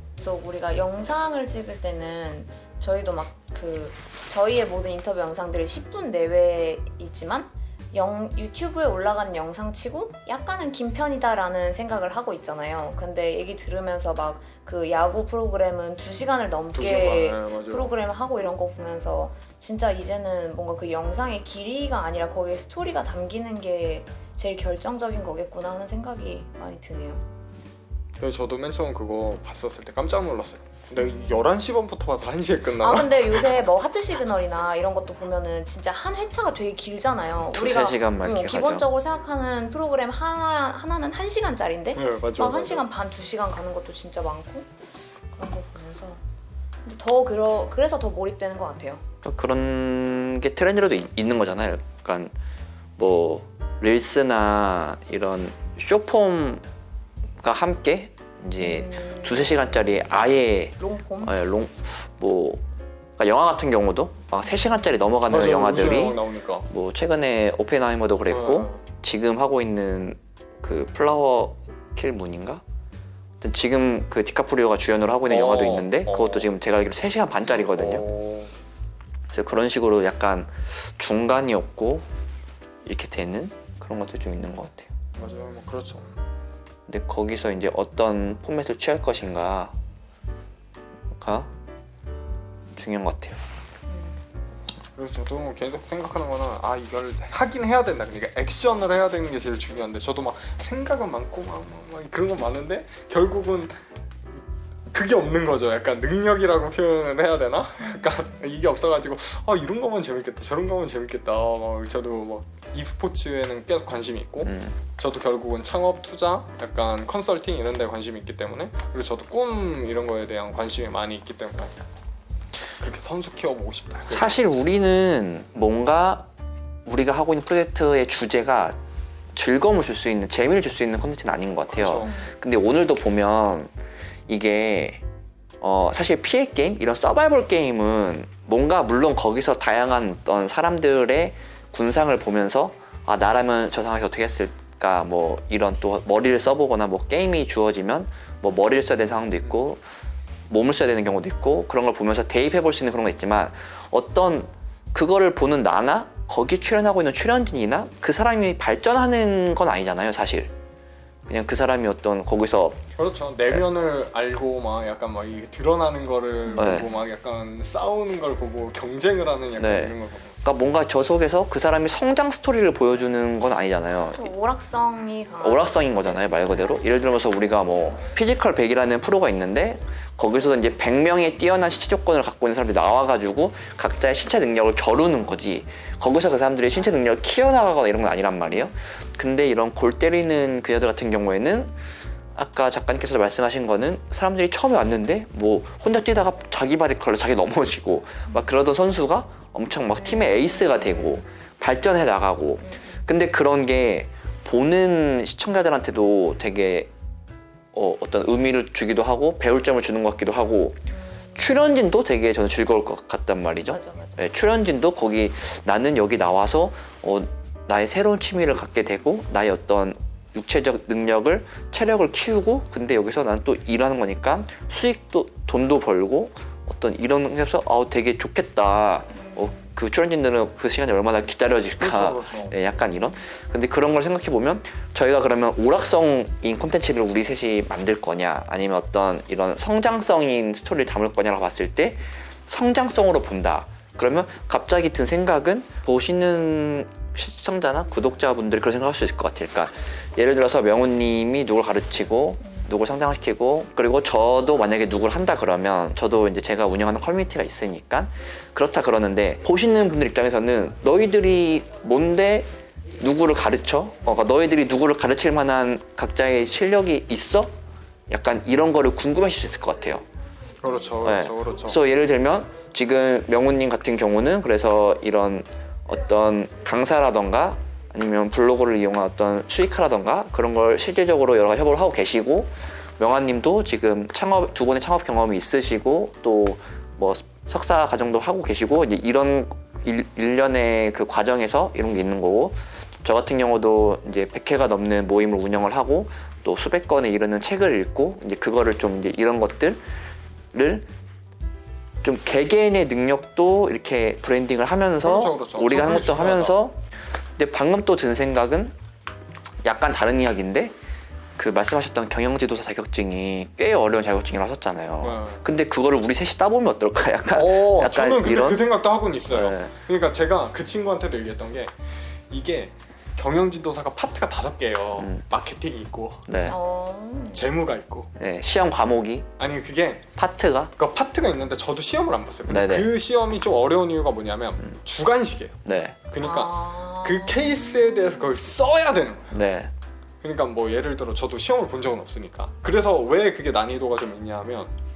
그래서 우리가 영상을 찍을 때는 저희도 막 그 저희의 모든 인터뷰 영상들이 10분 내외에 있지만 영, 유튜브에 올라가는 영상치고 약간은 긴 편이다라는 생각을 하고 있잖아요. 근데 얘기 들으면서 막 그 야구 프로그램은 2시간을 두 넘게 네. 프로그램을 하고 이런 거 보면서 진짜 이제는 뭔가 그 영상의 길이가 아니라 거기에 스토리가 담기는 게 제일 결정적인 거겠구나 하는 생각이 많이 드네요. 그래서 저도 맨 처음 그거 봤었을 때 깜짝 놀랐어요 근데 11시 반부터 봐서 1시에 끝나 아 근데 요새 뭐 하트 시그널이나 이런 것도 보면은 진짜 한 회차가 되게 길잖아요. 두 세 시간만 음, 이렇게 가죠. 기본적으로 생각하는 프로그램 하나 하나는 한 시간짜리인데 네 맞아요 막한 맞아요. 시간 반, 두 시간 가는 것도 진짜 많고 그런 거 보면서 근데 더 그러 그래서 더 몰입되는 것 같아요. 또 그런 게 트렌드로도 있- 있는 거잖아요. 약간 뭐 릴스나 이런 쇼폼과 함께 이제 음, 두세 시간짜리 아예 롱폼. 어, 롱, 뭐 그러니까 영화 같은 경우도 막 3시간짜리 넘어가는 맞아요. 영화들이 나오니까 뭐 최근에 오펜하이머도 그랬고 어, 지금 하고 있는 그 플라워 킬 문인가? 지금 그 디카프리오가 주연으로 하고 있는 어, 영화도 있는데 어. 그것도 지금 제가 알기로 3시간 반짜리거든요. 어, 그래서 그런 식으로 약간 중간이 없고 이렇게 되는 그런 것도 좀 있는 것 같아요. 맞아요 뭐 그렇죠 근데 거기서 이제 어떤 포맷을 취할 것인가 중요한 것 같아요. 그래서 저도 계속 생각하는 거는 아 이걸 하긴 해야 된다. 그러니까 액션을 해야 되는 게 제일 중요한데 저도 막 생각은 많고 막, 막, 막 그런 건 많은데 결국은 그게 없는 거죠. 약간 능력이라고 표현을 해야 되나? 약간 이게 없어가지고 아 이런 거면 재밌겠다, 저런 거면 재밌겠다. 막 저도 뭐 e스포츠에는 계속 관심이 있고 음, 저도 결국은 창업 투자, 약간 컨설팅 이런 데 관심이 있기 때문에 그리고 저도 꿈 이런 거에 대한 관심이 많이 있기 때문에 그렇게 선수 키워보고 싶다. 사실 우리는 뭔가 우리가 하고 있는 프로젝트의 주제가 즐거움을 줄 수 있는 재미를 줄 수 있는 컨텐츠는 아닌 것 같아요. 그렇죠. 근데 오늘도 보면 이게 어 사실 피해 게임? 이런 서바이벌 게임은 뭔가 물론 거기서 다양한 어떤 사람들의 군상을 보면서 아 나라면 저 상황에서 어떻게 했을까? 뭐 이런 또 머리를 써보거나 뭐 게임이 주어지면 뭐 머리를 써야 되는 상황도 있고 몸을 써야 되는 경우도 있고 그런 걸 보면서 대입해 볼 수 있는 그런 거 있지만 어떤 그거를 보는 나나 거기 출연하고 있는 출연진이나 그 사람이 발전하는 건 아니잖아요 사실 그냥 그 사람이 어떤 거기서 그렇죠. 내면을 알고 막 약간 막 이게 드러나는 거를 네. 보고 막 약간 싸우는 걸 보고 경쟁을 하는 약간 네. 이런 걸 보고. 그러니까 뭔가 저 속에서 그 사람이 성장 스토리를 보여주는 건 아니잖아요. 좀 오락성이 강한 오락성인 거잖아요, 말 그대로. 예를 들어서 우리가 뭐 피지컬 100이라는 프로가 있는데 거기서 이제 100명의 뛰어난 신체 조건을 갖고 있는 사람들이 나와가지고 각자의 신체 능력을 겨루는 거지. 거기서 그 사람들이 신체 능력을 키워나가거나 이런 건 아니란 말이에요. 근데 이런 골 때리는 그녀들 같은 경우에는 아까 작가님께서 말씀하신 거는 사람들이 처음에 왔는데 뭐 혼자 뛰다가 자기 발이 걸려 자기 넘어지고 막 그러던 선수가 엄청 막 팀의 에이스가 되고 발전해 나가고 근데 그런 게 보는 시청자들한테도 되게 어, 어떤 의미를 주기도 하고 배울 점을 주는 것 같기도 하고 출연진도 되게 저는 즐거울 것 같단 말이죠. 맞아 맞아. 네, 출연진도 거기 나는 여기 나와서 어, 나의 새로운 취미를 갖게 되고 나의 어떤 육체적 능력을 체력을 키우고 근데 여기서 난 또 일하는 거니까 수익도 돈도 벌고 어떤 이런 해서 아 되게 좋겠다. 어, 그 출연진들은 그 시간이 얼마나 기다려질까. 그렇죠, 그렇죠. 예, 약간 이런. 근데 그런 걸 생각해 보면 저희가 그러면 오락성인 콘텐츠를 우리 셋이 만들 거냐, 아니면 어떤 이런 성장성인 스토리를 담을 거냐라고 봤을 때 성장성으로 본다. 그러면 갑자기 든 생각은 보시는 시청자나 구독자분들이 그런 생각할 수 있을 것 같아요. 그러니까 예를 들어서 명훈님이 누굴 가르치고 누굴 성장시키고 그리고 저도 만약에 누굴 한다 그러면 저도 이제 제가 운영하는 커뮤니티가 있으니까 그렇다 그러는데 보시는 분들 입장에서는 너희들이 뭔데 누구를 가르쳐? 어, 그러니까 너희들이 누구를 가르칠 만한 각자의 실력이 있어? 약간 이런 거를 궁금하실 수 있을 것 같아요. 그렇죠, 네. 그렇죠, 그렇죠. 그래서 예를 들면 지금 명훈님 같은 경우는 그래서 이런 어떤 강사라던가 아니면 블로그를 이용한 어떤 수익화라던가 그런 걸 실질적으로 여러 가지 협업을 하고 계시고 명환님도 지금 창업 두 분의 창업 경험이 있으시고 또 뭐 석사 과정도 하고 계시고 이제 이런 일, 일련의 그 과정에서 이런 게 있는 거고 저 같은 경우도 이제 100회가 넘는 모임을 운영을 하고 또 수백 건에 이르는 책을 읽고 이제 그거를 좀 이제 이런 것들을 좀 개개인의 능력도 이렇게 브랜딩을 하면서 그렇죠, 그렇죠. 우리가 엄청 것도 하면서 근데 방금 또 든 생각은 약간 다른 이야기인데 그 말씀하셨던 경영지도사 자격증이 꽤 어려운 자격증이라 하셨잖아요. 네. 근데 그거를 우리 셋이 따보면 어떨까? 약간 어, 약간 저는 근데 이런? 그 생각도 하고는 있어요. 네. 그러니까 제가 그 친구한테도 얘기했던 게 이게 경영지도사가 파트가 다섯 개예요. 음. 마케팅이 있고 네. 어. 재무가 있고 네, 시험 과목이 아니 그게 파트가 그 파트가 있는데 저도 시험을 안 봤어요. 근데 네네. 그 시험이 좀 어려운 이유가 뭐냐면 음. 주관식이에요. 네, 그러니까 아. 그 케이스에 대해서 그걸 써야 되는 거예요. 네, 그러니까 뭐 예를 들어 저도 시험을 본 적은 없으니까 그래서 왜 그게 난이도가 좀 있냐면